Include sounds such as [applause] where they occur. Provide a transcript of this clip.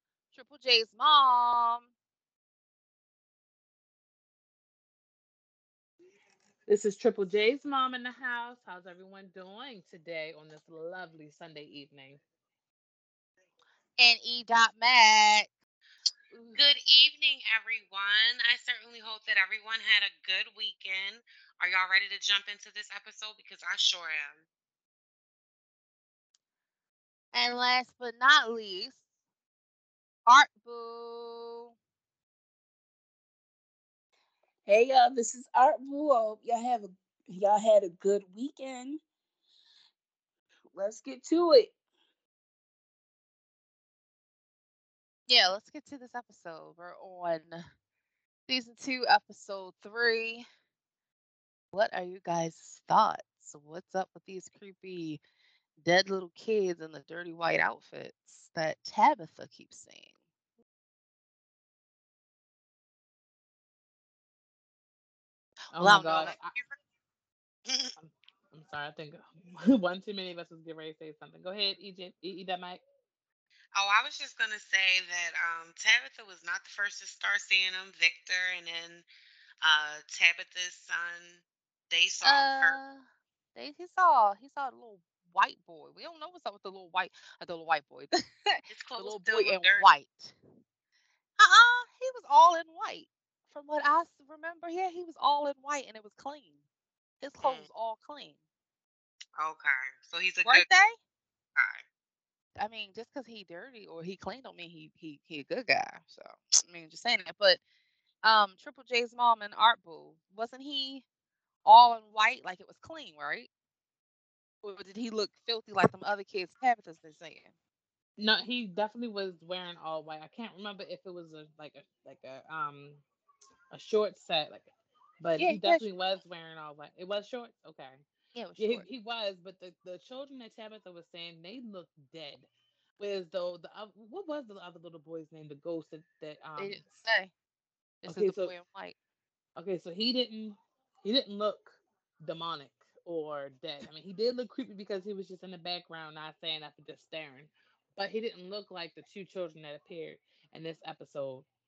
Triple J's mom. This is Triple J's mom in the house. How's everyone doing today on this lovely Sunday evening? And E. Dot Mac. Good evening, everyone. I certainly hope that everyone had a good weekend. Are y'all ready to jump into this episode? Because I sure am. And last but not least, Art Boo. Hey y'all, this is Art Boo. Hope Y'all have a y'all had a good weekend. Let's get to it. Yeah, let's get to this episode. We're on season two, episode three. What are you guys' thoughts? What's up with these creepy dead little kids in the dirty white outfits that Tabitha keeps seeing? Oh Well, my I don't know gosh. that- I, I'm, I'm sorry. I think [laughs] one too many of us was getting ready to say something. Go ahead, EJ. E- eat that mic. Oh, I was just gonna say that um, Tabitha was not the first to start seeing him. Victor, and then uh, Tabitha's son, they saw. Uh, they he saw he saw a little white boy. We don't know what's up with the little white, uh, the little white boy, [laughs] the His clothes little still boy in dirty. white. Uh-uh, he was all in white. From what I remember, yeah, he was all in white and it was clean. His clothes Mm. was all clean. Okay, so he's a Weren't good they? guy. I mean, just because he dirty or he clean don't mean he he he a good guy. So I mean, just saying that. But um, Triple J's mom and Art Boo wasn't he all in white like it was clean, right? Or did he look filthy like them other kids Tabitha's been saying? No, he definitely was wearing all white. I can't remember if it was a like a like a um a short set, like, but Yeah, he definitely was wearing all white. It was short. Okay. Yeah, it was Yeah, he, he was, but the, the children that Tabitha was saying they looked dead. Whereas though the oth- what was the other little boy's name? The ghost that, that um They didn't say. This okay, is the so- boy in white. okay, so he didn't he didn't look demonic or dead. I mean, he did look creepy because he was just in the background, not saying nothing, just staring. But he didn't look like the two children that appeared in this episode.